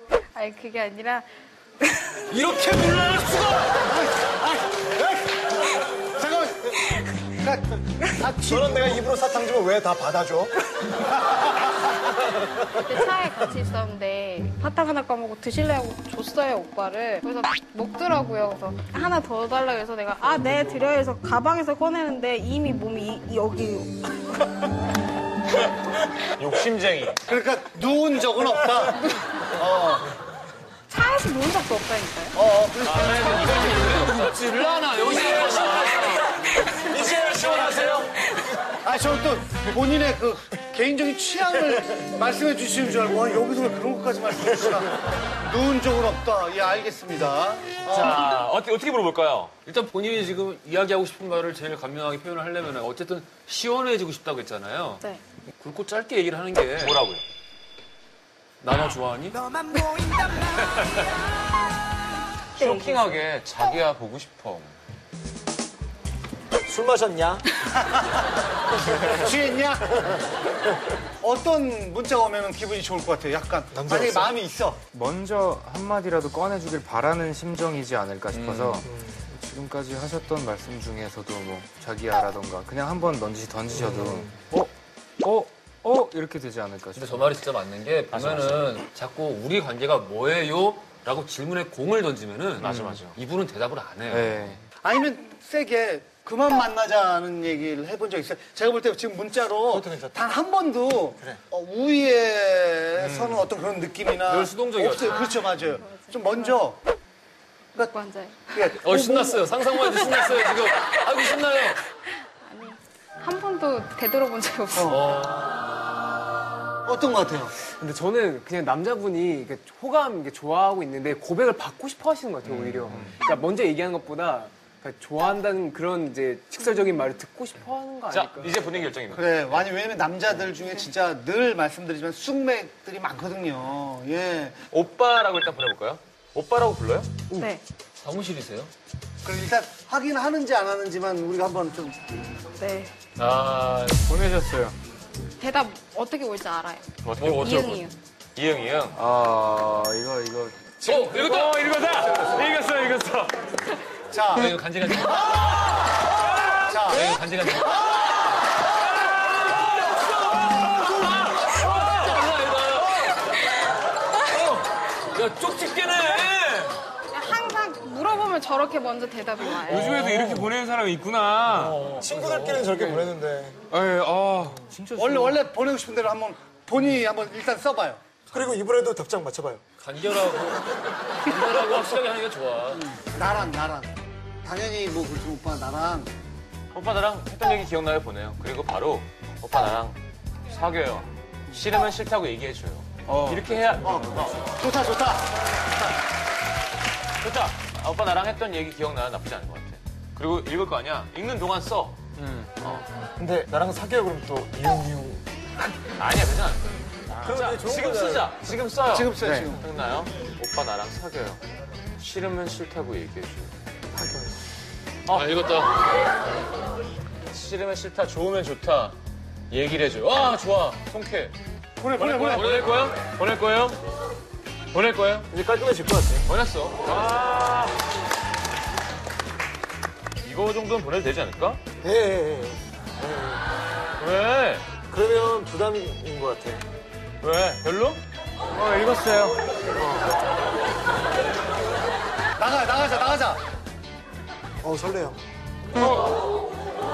아니 그게 아니라 이렇게 놀랄 수가! 저런 내가 입으로 사탕 주면 왜 다 받아줘? 그때 차에 같이 있었는데 파탕 하나 까먹고 드실래요? 줬어요 오빠를. 그래서 먹더라고요. 그래서 하나 더 달라 그래서 내가 아 네 드려요 해서 가방에서 꺼내는데 이미 몸이 이- 여기 욕심쟁이. 그러니까 누운 적은 없다. 차에서 놓은 적도 없다니까요. 어, 어, 그래서 지를 하나, 여기 이제 시원하세요? 아, 저는 또 본인의 그 개인적인 취향을 말씀해 주시는 줄 알고, 와, 여기서 왜 그런 것까지 말씀해 주시나. 누운 적은 없다. 예, 알겠습니다. 자, 아, 어떻게, 어떻게 물어볼까요? 일단 본인이 지금 이야기하고 싶은 말을 제일 간명하게 표현을 하려면 어쨌든 시원해지고 싶다고 했잖아요. 네. 굵고 짧게 얘기를 하는 게 뭐라고요? 나나 좋아하니? 쇼킹하게 자기야 보고 싶어. 술 마셨냐? 취했냐? 어떤 문자가 오면 기분이 좋을 것 같아요, 약간. 남자 만약에 없어? 마음이 있어. 먼저 한마디라도 꺼내주길 바라는 심정이지 않을까 싶어서 음. 지금까지 하셨던 말씀 중에서도 뭐 자기야라던가 그냥 한번 넌지시 던지셔도 어? 어? 어? 이렇게 되지 않을까 음. 근데 싶어요. 저 말이 진짜 맞는 게 보면은 자꾸 우리 관계가 뭐예요? 라고 질문에 공을 던지면은 맞아 맞아 이분은 대답을 안 해요. 네. 아니면 세게 그만 만나자는 얘기를 해본 적 있어요. 제가 볼 때 지금 문자로 단 한 번도 어, 우위에서는 어떤 그런 느낌이나 음. 늘 수동적이었죠. 없어요. 그렇죠, 맞아요. 좀 먼저. 예, 먼저 그게 어 신났어요. 상상만 해도 신났어요 지금. 아이고 신나요. 한 번도 되돌아본 적이 없어요. 어떤 것 같아요? 근데 저는 그냥 남자분이 이렇게 호감, 이렇게 좋아하고 있는데 고백을 받고 싶어 하시는 것 같아요, 오히려. 그러니까 먼저 얘기하는 것보다 그러니까 좋아한다는 그런 이제 직설적인 말을 듣고 싶어 하는 거 자, 아닐까? 이제 분위기 결정입니다. 그래, 아니 왜냐면 남자들 중에 진짜 늘 말씀드리지만 숙맥들이 많거든요. 예. 오빠라고 일단 보내볼까요? 오빠라고 불러요? 네. 사무실이세요? 그럼 일단 확인하는지 안 하는지만 우리가 한번 좀 네. 아, 보내셨어요. 대답 어떻게 올지 알아요. 어떻게 어, 이응이요. 이응, 이응. 아 이거 이거 어 이것도 자, 이거 간지간지. 자. 이거 간지간지. 야, 쪽집게네! 항상 물어보면 저렇게 먼저 대답이 와요. 어? 요즘에도 그 이렇게 보내는 사람이 있구나. 친구들끼리는 저렇게 네. 보내는데. 예, 아 진짜 원래 원래 보내고 싶은 대로 한번 본인이 한번 일단 써봐요. 그리고 이번에도 답장 맞춰봐요. 간결하고 간결하고 확실하게 하는 게 좋아. 나랑 나랑 당연히 뭐 그렇죠 오빠 나랑 오빠 나랑 했던 얘기 기억나요? 보내요. 그리고 바로 오빠 나랑 사귀어요. 싫으면 싫다고 얘기해줘요. 어. 이렇게 해야 어, 좋다 좋다 좋다. 아, 오빠 나랑 했던 얘기 기억나요? 나쁘지 않은 것 같아. 그리고 읽을 거 아니야? 읽는 동안 써. 음. 어. 근데 나랑 사귀어 그럼 또 이용 이용. 아니야, 괜찮아. 자, 되게 좋은 지금 거잖아요. 쓰자. 지금 써요. 지금 써요 지금 생각나요? 오빠 나랑 사귀어요. 싫으면 싫다고 얘기해줘요. 아, 읽었다. 싫으면 싫다, 좋으면 좋다. 얘기를 해줘요. 와, 좋아. 통쾌. 보내 보내 보내 보낼 거예요? 보낼 거예요? 보낼 거예요? 이제 깔끔해질 것 같아. 보냈어. 아. 이거 정도는 보내도 되지 않을까? 예, 예, 예. 왜? 그러면 부담인 것 같아. 왜? 별로? 어, 읽었어요. 나가 나가자 나가자 어 설레요.